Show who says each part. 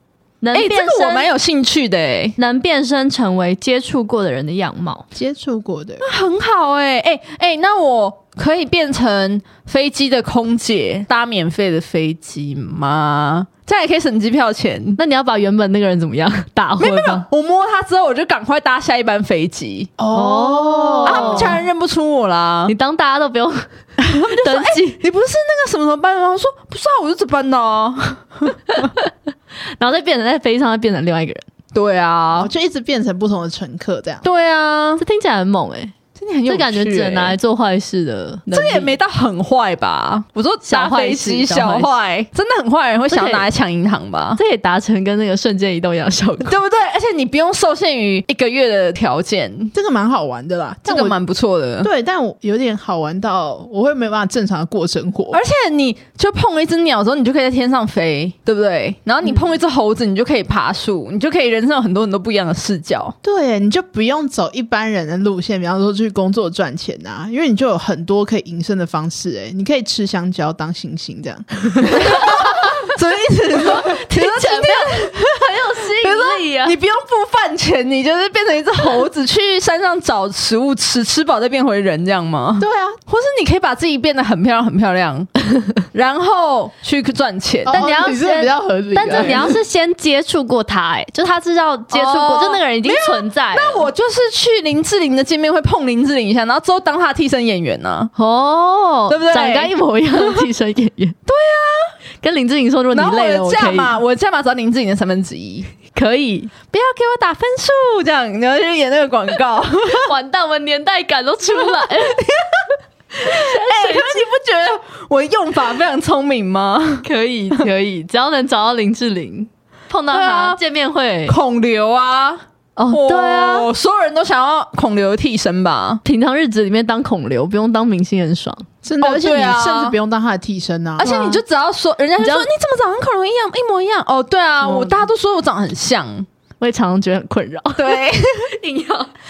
Speaker 1: 能
Speaker 2: 哎、
Speaker 1: 变
Speaker 2: 这
Speaker 1: 身、
Speaker 2: 个我蛮有兴趣的哎、
Speaker 1: 能变身成为接触过的人的样貌，
Speaker 3: 接触过的人，
Speaker 2: 很好哎哎哎，那我可以变成飞机的空姐，搭免费的飞机吗？这样也可以省机票钱。
Speaker 1: 那你要把原本那个人怎么样 打昏吗？
Speaker 2: 我摸它之后，我就赶快搭下一班飞机。
Speaker 1: 哦
Speaker 2: 啊，他们
Speaker 1: 家
Speaker 2: 当然认不出我啦
Speaker 1: 你。当大家都不用 登记，
Speaker 2: 你不是那个什么什么班吗？我说不是啊，我是这班的、啊。
Speaker 1: 然后再变成在飞机上再变成另外一个人，
Speaker 2: 对啊
Speaker 3: 哦，，就一直变成不同的乘客这样。
Speaker 2: 对啊，
Speaker 1: 这听起来很猛哎、
Speaker 2: 真的很有
Speaker 1: 这
Speaker 2: 趣、
Speaker 1: 感觉只能拿来
Speaker 2: 欸。
Speaker 1: 做坏事的能
Speaker 2: 这
Speaker 1: 力，
Speaker 2: 个也没到很坏吧？我说搭飞机
Speaker 1: 小坏
Speaker 2: 小
Speaker 1: 事
Speaker 2: 坏，真的很坏的人会想
Speaker 1: 这
Speaker 2: 要
Speaker 1: 个
Speaker 2: 拿来抢银行吧？
Speaker 1: 这也达成跟那个瞬间移动一样的效果。
Speaker 2: 对不对？而且你不用受限于一个月的条件，
Speaker 3: 这个蛮好玩的啦，
Speaker 2: 这
Speaker 3: 但
Speaker 2: 个
Speaker 3: 我
Speaker 2: 蛮不错的。
Speaker 3: 对，但我有点好玩到我会没办法正常的过生活
Speaker 2: 而。且你就碰了一只鸟之后，你就可以在天上飞，对不对？然后你碰一只猴子，你就可以爬树，你就可以人生有很多很多不一样的视 角。
Speaker 3: 对，你就不用走一般人的路线，比方说去工作赚钱啊，因为你就有很多可以营生的方式、欸。哎，你可以吃香蕉当星星这样。
Speaker 2: 什么意思？你 说，
Speaker 1: 听起来没有 很有吸引力啊！
Speaker 2: 你不用付饭钱，你就是变成一只猴子去山上找食物吃，吃饱再变回人，这样吗？
Speaker 3: 对 啊，
Speaker 2: 或是你可以把自己变得很漂亮，很漂 亮，然后去赚钱。
Speaker 1: 但
Speaker 3: 哦
Speaker 1: 你要
Speaker 3: 你这
Speaker 1: 先
Speaker 3: 个比较合理、啊。
Speaker 1: 但这你要是先接触过他、哎，就他知道接触过，
Speaker 2: 哦啊
Speaker 1: 就那个人已经存在了。
Speaker 2: 那我就是去林志玲的见面会碰林志玲一下，然后之后当她的替身演员呢、啊
Speaker 1: 哦，
Speaker 2: 对不对
Speaker 1: 长得一模一样的替身演 员。对啊，跟林志颖说，如果
Speaker 2: 然后
Speaker 1: 你累了，
Speaker 2: 我
Speaker 1: 我
Speaker 2: 的价
Speaker 1: 可以，
Speaker 2: 码，我的价码只要林志颖的三分之一，
Speaker 1: 可 以。
Speaker 2: 不要给我打分数，这样然后就演那个广 告。哎、
Speaker 1: 完蛋，我年代感都出来了。
Speaker 2: 可是你不觉得我用法非常聪明 吗？
Speaker 1: 可以，可以，只要能找到林志玲，碰到
Speaker 2: 对
Speaker 1: 他
Speaker 2: 啊
Speaker 1: 见面会，
Speaker 2: 孔刘啊，
Speaker 1: 哦，对啊，
Speaker 2: 哦，所有人都想要孔刘的替身吧？
Speaker 1: 平常日子里面当孔流，不用当明星很爽。
Speaker 3: 真的，
Speaker 2: 哦
Speaker 3: 而且
Speaker 2: 对
Speaker 3: 你
Speaker 2: 啊
Speaker 3: 甚至不用当他的替身啊
Speaker 2: 而。且你就只要说，人家就
Speaker 1: 你知
Speaker 2: 说
Speaker 1: 道
Speaker 2: 你怎么长得跟孔刘一样，一模一样。哦，对啊，
Speaker 1: 嗯
Speaker 2: 我大家都说我长得很像。
Speaker 1: 我也常常觉得很困 扰，
Speaker 2: 对，
Speaker 1: 硬 要
Speaker 2: 哎、